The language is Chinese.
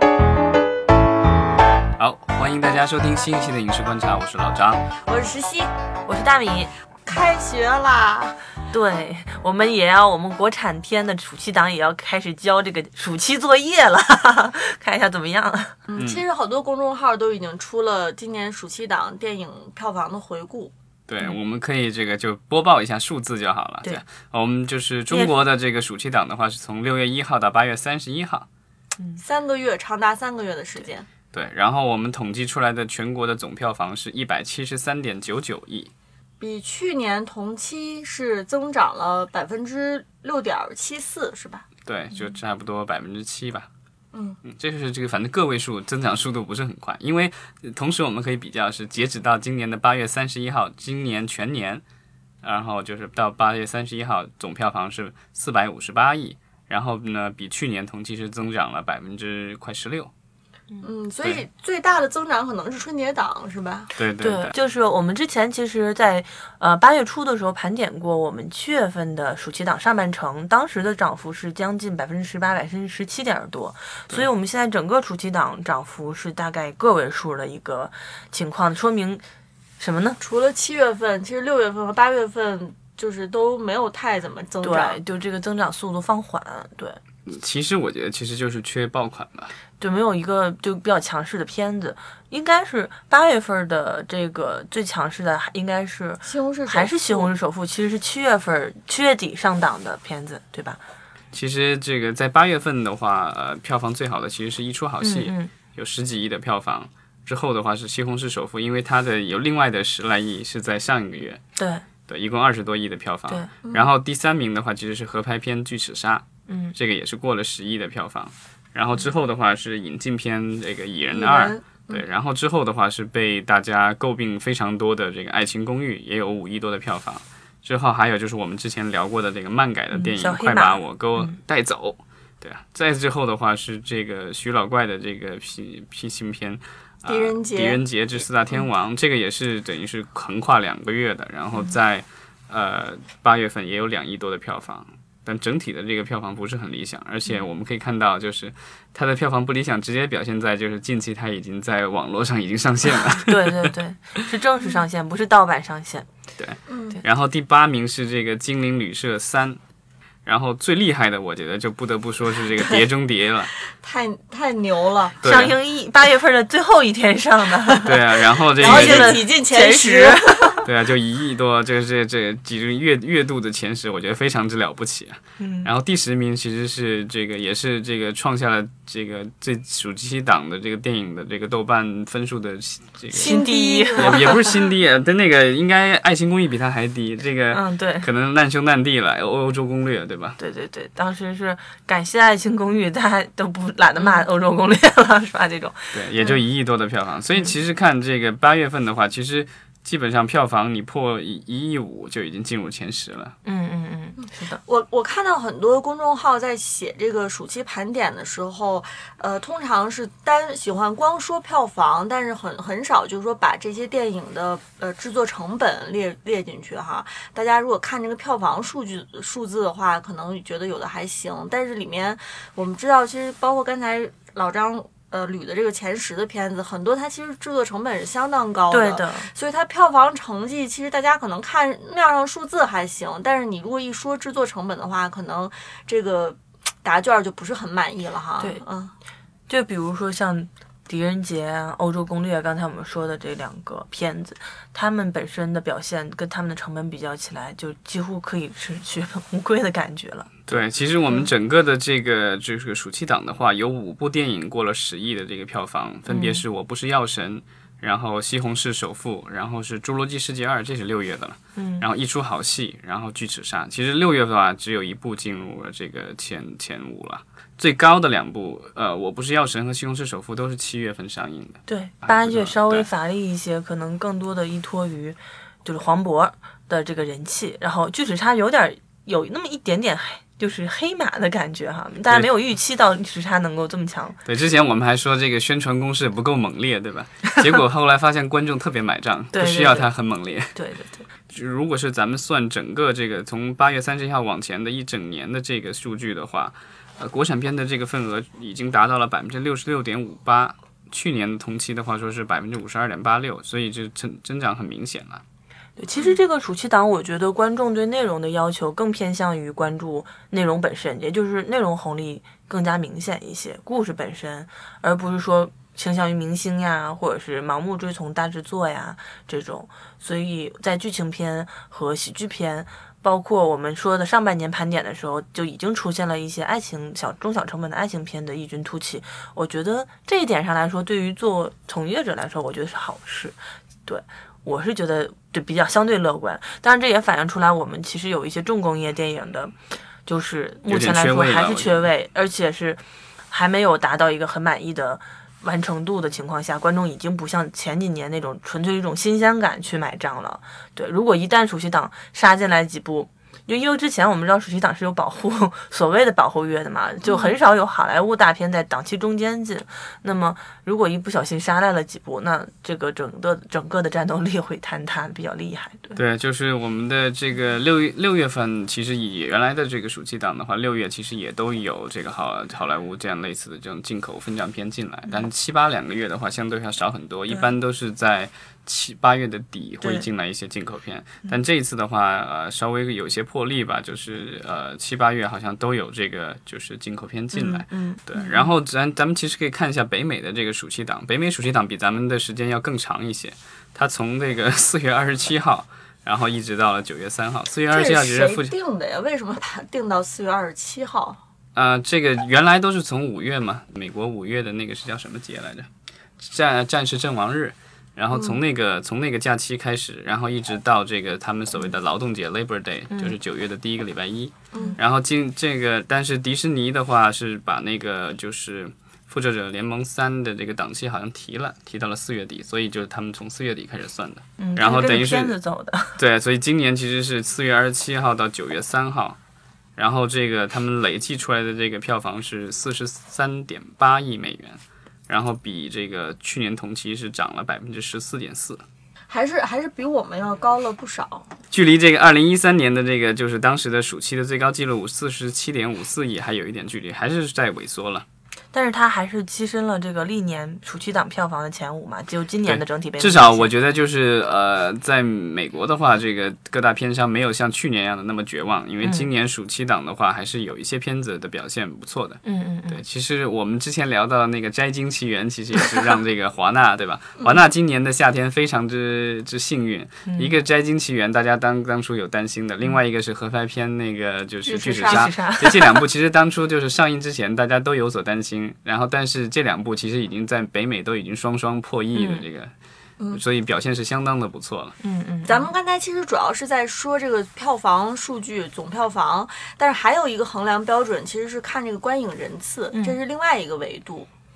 好，欢迎大家收听新一期的影视观察，我是老张。我是石溪，我是大米。开学啦！对，我们也要我们国产片的暑期档也要开始交这个暑期作业了， 看一下怎么样了。嗯，其实好多公众号都已经出了今年暑期档电影票房的回顾。对，我们可以这个就播报一下数字就好了。对这样，我们就是中国的这个暑期档的话，是从六月一号到八月三十一号。三个月，长达三个月的时间，对，然后我们统计出来的全国的总票房是一百七十三点九九亿，比去年同期是增长了百分之六点七四，是吧？对，就差不多百分之七吧。嗯这就是这个，反正个位数增长速度不是很快，因为呃同时我们可以比较是截止到今年的八月三十一号，今年全年，然后就是到八月三十一号总票房是四百五十八亿，然后呢比去年同期是增长了百分之快十六，嗯，所以最大的增长可能是春节档，是吧？对对对，就是我们之前其实在，呃八月初的时候盘点过我们七月份的暑期档上半程，当时的涨幅是将近百分之十八、百分之十七点多，所以我们现在整个暑期档涨幅是大概个位数的一个情况，说明什么呢？除了七月份，其实六月份和八月份就是都没有太怎么增对，长。就这个增长速度放缓，对。其实我觉得其实就是缺爆款吧，就没有一个就比较强势的片子，应该是八月份的这个最强势的，还应该是西红柿还是《西红柿柿首富》，其实是七月份七月底上档的片子，对吧？其实这个在八月份的话，呃，票房最好的其实是一出好戏，嗯嗯有十几亿的票房。之后的话是《西红柿首富》，因为它的有另外的十来亿是在上一个月，对，对，一共二十多亿的票对房。然后第三名的话其实是合拍片《巨齿鲨》，嗯，这个也是过了十亿的票房。然后之后的话是引进片这个《蚁人蚁二》啊人嗯对，然后之后的话是被大家诟病非常多的这个《爱情公寓》，也有五亿多的票房。之后还有就是我们之前聊过的这个漫改的电影嗯小《黑快马嗯把我给我带走》，对啊。再之后的话是这个徐老怪的这个批批新片。啊狄仁杰嗯狄仁杰之四大天王，这个也是等于是横跨两个月的，然后在、呃八月份也有两亿多的票房，但整体的这个票房不是很理想，而嗯且我们可以看到，就是它的票房不理想，直接表现在就是近期它已经在网络上已经上线 了。对对对，是正式上线，不是盗版上线。然后第八名是这个《精灵旅社三》，然后最厉害的我觉得就不得不说是这个《碟中谍》了。太太牛了， 对上映一八月份的最后一天上 的，对啊，然后这然后个这个就挤进前十。 对啊，就一亿多，这这这几个月月度的前十，我觉得非常之了不起啊。嗯，然后第十名其实是这个，也是这个创下了这个最暑期档的这个电影的这个豆瓣分数的这个新第一也也不是新低，啊但那个应该《爱情公寓》比它还低，这个嗯，对。可能难兄难弟了，欧欧洲攻略对吧？对对对，当时是感谢《爱情公寓》，大家都不懒得骂《欧洲攻略》了，是吧？这种，对，也就嗯一亿多的票房。所以其实看这个八月份的话，其实基本上票房你破一一亿五就已经进入前十了。嗯嗯嗯，是的，我我看到很多公众号在写这个暑期盘点的时候，呃，通常是单喜欢光说票房，但是很很少就是说把这些电影的呃制作成本列列进去哈。大家如果看这个票房数据数字的话，可能觉得有的还行，但是里面我们知道，其实包括刚才老张。呃，捋的这个前十的片子，很多它其实制作成本是相当高对的，所以它票房成绩其实大家可能看面上数字还行，但是你如果一说制作成本的话，可能这个答卷就不是很满意了哈。对嗯，就比如说像《狄仁杰》啊《欧洲攻略》，刚才我们说的这两个片子，他们本身的表现跟他们的成本比较起来，就几乎可以是 血本无归的感觉了。对，其实我嗯们整个的这个就是个暑期档的话，有五部电影过了十亿的这个票房，分嗯别是《我不是药神》，然后《西红柿首富》，然后是《侏罗纪世界二》，这是六月的了，嗯，然后一出好戏，然后《巨齿鲨》。其实六月份啊，只有一部进入了这个前前五了，最高的两部，呃，《我不是药神》和《西红柿首富》都是七月份上映的。对，啊八不月知道稍微对乏力一些，可能更多的依托于就是黄渤的这个人气，然后巨齿鲨有点有那么一点点就是黑马的感觉哈，大家没有预期到逆时差能够这么强。对，之前我们还说这个宣传攻势不够猛烈， 对吧？结果后来发现观众特别买账，对不需要它很猛烈。对对对，就如果是咱们算整个这个从八月三十一号往前的一整年的这个数据的话，呃，国产片的这个份额已经达到了百分之六十六点五八，去年同期的话说是百分之五十二点八六，所以这增增长很明显了。对其实这个暑期档，我觉得观众对内容的要求更偏向于关注内容本身，也就是内容红利更加明显一些，故事本身，而不是说倾向于明星呀，或者是盲目追从大制作呀这种。所以在剧情片和喜剧片，包括我们说的上半年盘点的时候，就已经出现了一些爱情小中小成本的爱情片的异军突起。我觉得这一点上来说，对于做从业者来说，我觉得是好事。对，我是觉得对比较相对乐观，当然这也反映出来我们其实有一些重工业电影的，就是目前来有点缺说位吧还是我觉缺位，而且是还没有达到一个很满意的。完成度的情况下，观众已经不像前几年那种纯粹一种新鲜感去买账了。对，如果一旦暑期档杀进来几部，就因为之前我们知道暑期档是有保护 所谓的保护月的嘛，就很少有好莱坞大片在档期中间进。那么如果一不小心杀来了几部，那这个整个整个的战斗力会坍塌比较厉害。对，对，就是我们的这个六月六月份，其实以原来的这个暑期档的话，六月其实也都有这个好好莱坞这样类似的这种进口分账片进来，但是七八两个月的话，相对要少很多，一般都是在七八月的底会对进来一些进口片，嗯但这一次的话，呃，稍微有些破例吧，就是呃七八月好像都有这个就是进口片进来，嗯，对，然后咱咱们其实可以看一下北美的这个暑期档，北美暑期档比咱们的时间要更长一些，它从这个 四月二十七号，然后一直到了九月三号。四月二这十七号是其实谁父亲，定的呀？为什么把定到四月二十七号？呃，这个原来都是从五月嘛，美国五月的那个是叫什么节来着？战战士阵亡日。然后从那个、从那个假期开始，然后一直到这个他们所谓的劳动节 （Labor Day），、就是九月的第一个礼拜一。嗯然后进这个，但是迪士尼的话是把那个就是《复仇者联盟三》的这个档期好像提了，提到了四月底，所以就是他们从四月底开始算的。嗯，然后这等于是跟是着片子 走的， 对，所以今年其实是四月二十七号到九月三号，然后这个他们累计出来的这个票房是四十三点八亿美元，然后比这个去年同期是涨了百分之十四点四，还是还是比我们要高了不少。距离这个二零一三年的这个就是当时的暑期的最高纪录四十七点五四亿还有一点距离，还是在萎缩了。但是它还是跻身了这个历年暑期档票房的前五嘛，就今年的整体被至少我觉得就是呃，在美国的话，这个各大片商没有像去年一样的那么绝望，因为今年暑期档的话，还是有一些片子的表现不错的。嗯嗯嗯，对，其实我们之前聊到那个《摘金奇缘》，其实也是让这个华纳，对 吧？华纳今年的夏天非常之之幸运，一个《摘金奇缘》，大家当当初有担心的，另外一个是合拍片那个嗯就是巨《巨齿齿鲨鲨巨齿鲨》，这这两部其实当初就是上映之前大家都有所担心，然后但是这两部其实已经在北美都已经双双破亿的这个，所以表现是相当的不错了。嗯嗯，咱们刚才其实主要是在说这个票房数据、总票房，但是还有一个衡量标准其实是看这个观影人次，这是另外一个维度。